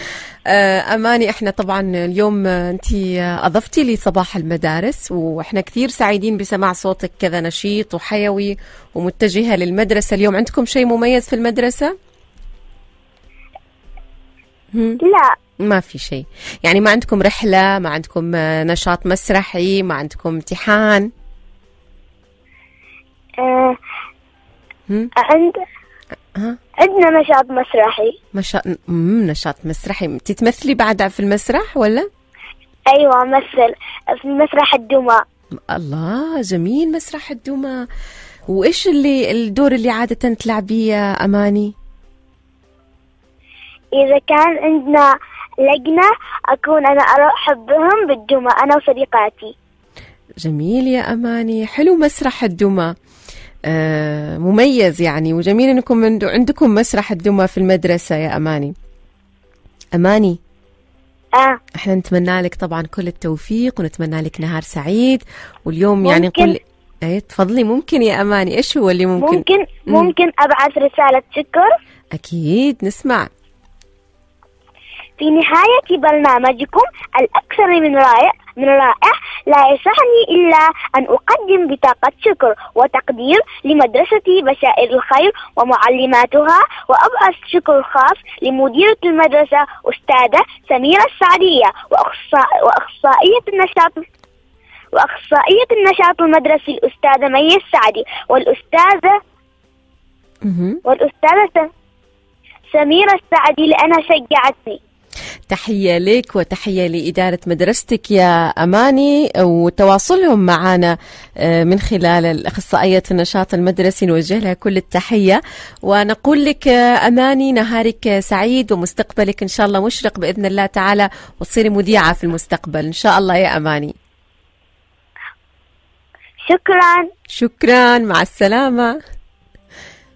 آه، أماني إحنا طبعا اليوم آه، أنت آه، أضفتي لي صباح المدارس وإحنا كثير سعيدين بسماع صوتك كذا نشيط وحيوي ومتجهة للمدرسة اليوم عندكم شيء مميز في المدرسة؟ هم؟ لا ما في شيء يعني ما عندكم رحلة ما عندكم نشاط مسرحي ما عندكم امتحان آه؟ عند ها؟ عندنا نشاط مسرحي. مشا... نشاط مسرحي. تتمثلي بعد في المسرح ولا؟ أيوة أمثل في مسرح الدمى الله جميل مسرح الدمى وإيش اللي الدور اللي عادة تلعبيه يا أماني؟ إذا كان عندنا لجنة أكون أنا أرحب بهم بالدمى أنا وصديقاتي. جميل يا أماني. حلو مسرح الدمى مميز يعني. وجميل إنكم عند- عندكم مسرح الدمى في المدرسة يا أماني. أماني؟ آه. إحنا نتمنى لك طبعا كل التوفيق ونتمنى لك نهار سعيد. واليوم يعني ممكن- نقول إيه تفضلي. ممكن يا أماني. إيش هو اللي ممكن؟ ممكن مم. ممكن أبعث رسالة شكر. أكيد. نسمع. في نهاية برنامجكم الأكثر من رائع. من رائع لا يسعني إلا أن أقدم بطاقة شكر وتقدير لمدرستي بشائر الخير ومعلماتها وأبعث شكر خاص لمديرة المدرسة أستاذة سميرة السعدية وأخصا- وأخصائية النشاط وأخصائية النشاط المدرسي الأستاذة مي السعدي والأستاذة. والأستاذة سميرة السعدي لأنها شجعتني تحية لك وتحية لإدارة مدرستك يا أماني وتواصلهم معنا آه، من خلال الأخصائية النشاط المدرسي. نوجه لها كل التحية. ونقول لك آه، أماني نهارك سعيد ومستقبلك إن شاء الله مشرق بإذن الله تعالى وتصيري مذيعة في المستقبل. إن شاء الله يا أماني. شكرا. شكرا. مع السلامة.